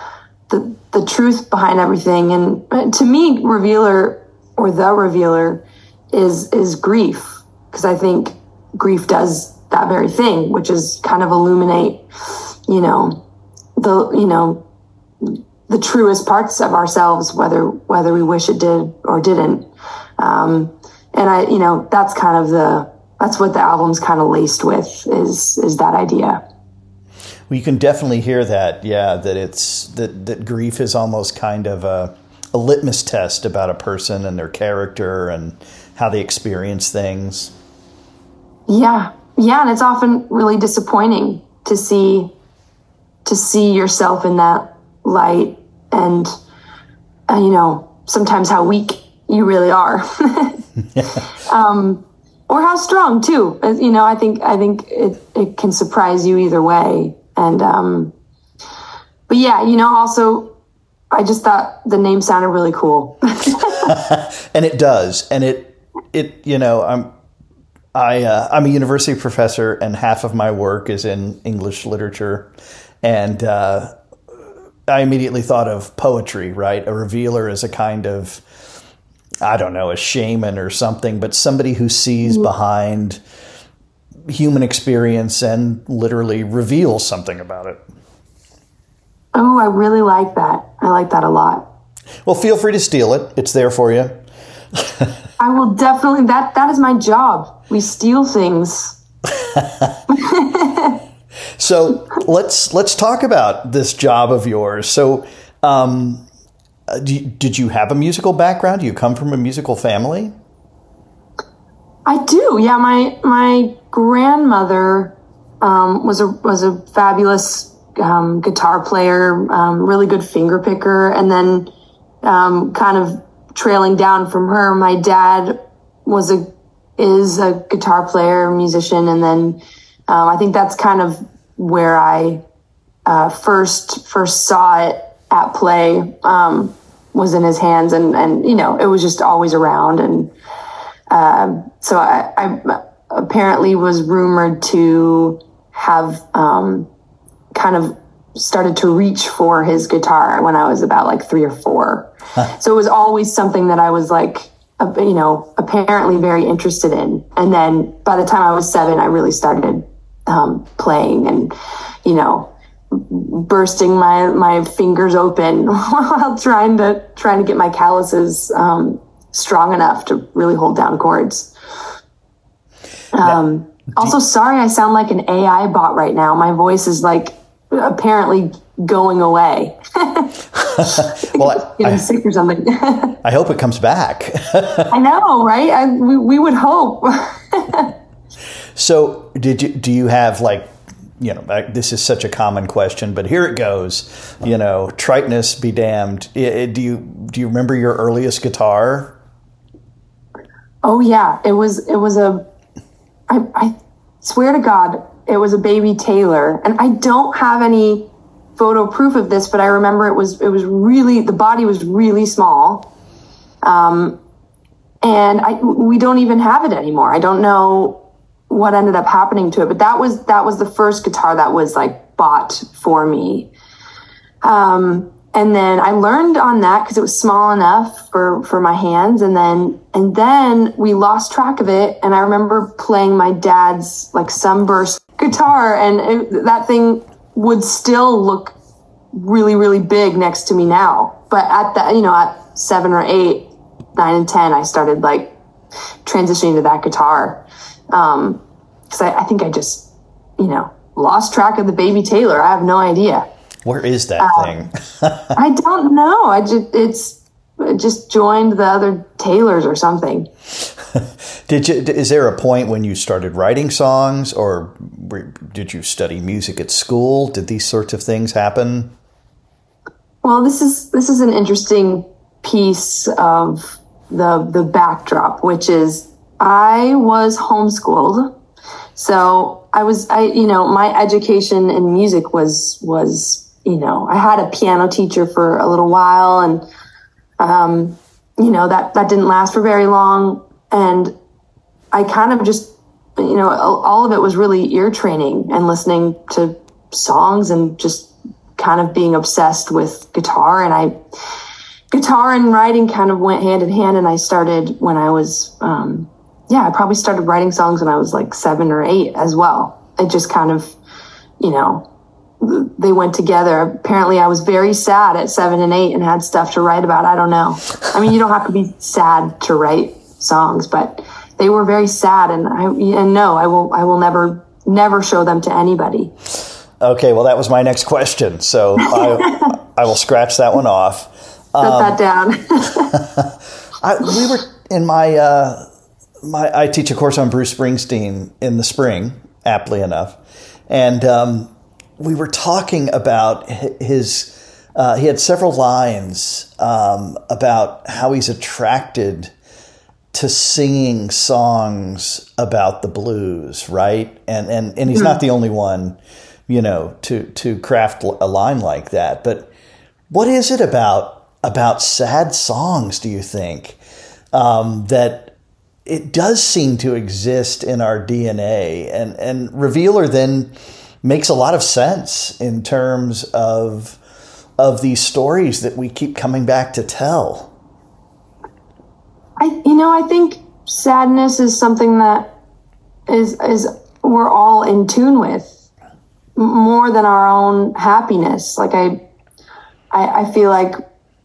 the the truth behind everything. And to me, revealer or the revealer is is grief because I think grief does that very thing, which is kind of illuminate, you know, the you know the truest parts of ourselves, whether whether we wish it did or didn't. Um, and I, you know, that's kind of the that's what the album's kind of laced with is is that idea. Well, you can definitely hear that, yeah. That it's that that grief is almost kind of a, a litmus test about a person and their character and how they experience things. Yeah, yeah, and it's often really disappointing to see to see yourself in that light and uh, you know sometimes how weak you really are. Um, or how strong too. Uh, you know i think i think it, it can surprise you either way. And um, but yeah you know also i just thought the name sounded really cool. And it does. And it it you know i'm I, uh, I'm a university professor, and half of my work is in English literature. And uh, I immediately thought of poetry, right? A revealer is a kind of, I don't know, a shaman or something, but somebody who sees mm-hmm. behind human experience and literally reveals something about it. Oh, I really like that. I like that a lot. Well, feel free to steal it. It's there for you. I will definitely that that is my job. We steal things. So let's let's talk about this job of yours. So, um, did you have a musical background? Do you come from a musical family? I do. Yeah, my my grandmother um, was a was a fabulous um, guitar player, um, really good finger picker, and then um, kind of trailing down from her, my dad was a is a guitar player, musician, and then um, I think that's kind of where I uh, first first saw it at play um, was in his hands, and and you know it was just always around, and um, so I, I, apparently was rumored to have um, kind of started to reach for his guitar when I was about like three or four. Huh. So it was always something that I was like, you know, apparently very interested in. And then by the time I was seven, I really started um, playing and, you know, bursting my, my fingers open while trying to, trying to get my calluses, um, strong enough to really hold down chords. Um, also, sorry, I sound like an AI bot right now. My voice is like apparently going away. well, getting I, sick or something. I hope it comes back. I know, right? I, we, we would hope. So, did you do you have like you know this is such a common question, but here it goes. You know, triteness be damned. do you do you remember your earliest guitar? Oh yeah, it was it was a. I, I swear to God, it was a baby Taylor, and I don't have any photo proof of this, but I remember it was it was really the body was really small. Um, and I we don't even have it anymore. I don't know what ended up happening to it. But that was that was the first guitar that was like bought for me. Um, and then I learned on that because it was small enough for for my hands. And then and then we lost track of it. And I remember playing my dad's like sunburst guitar, and it, that thing would still look really really big next to me now. But at that, you know, at seven or eight, nine and ten, I started like transitioning to that guitar um, because I, I think I just, you know, lost track of the baby Taylor. I have no idea. Where is that uh, thing? I don't know. I just it's it just joined the other Taylors or something. did you? Is there a point when you started writing songs, or did you study music at school? Did these sorts of things happen? Well, this is this is an interesting piece of the the backdrop, which is I was homeschooled, so I was I you know my education in music was was you know I had a piano teacher for a little while, and um, you know that that didn't last for very long, and I kind of just you know all of it was really ear training and listening to songs and just kind of being obsessed with guitar. And I guitar and writing kind of went hand in hand. And I started when I was um, yeah I probably started writing songs when I was like seven or eight as well it just kind of you know they went together apparently I was very sad at seven and eight and had stuff to write about I don't know I mean you don't have to be sad to write songs but they were very sad and I and no I will I will never never show them to anybody Okay, well, that was my next question. So I, I will scratch that one off. Put um, that down. I, we were in my, uh, my, I teach a course on Bruce Springsteen in the spring, aptly enough. And um, we were talking about his, uh, he had several lines um, about how he's attracted to singing songs about the blues, right? And, and, and he's not the only one you know, to to craft a line like that. But what is it about about sad songs? Do you think um, that it does seem to exist in our DNA? And and Revealer then makes a lot of sense in terms of of these stories that we keep coming back to tell. I you know I think sadness is something that is is we're all in tune with more than our own happiness. Like I, I, I feel like,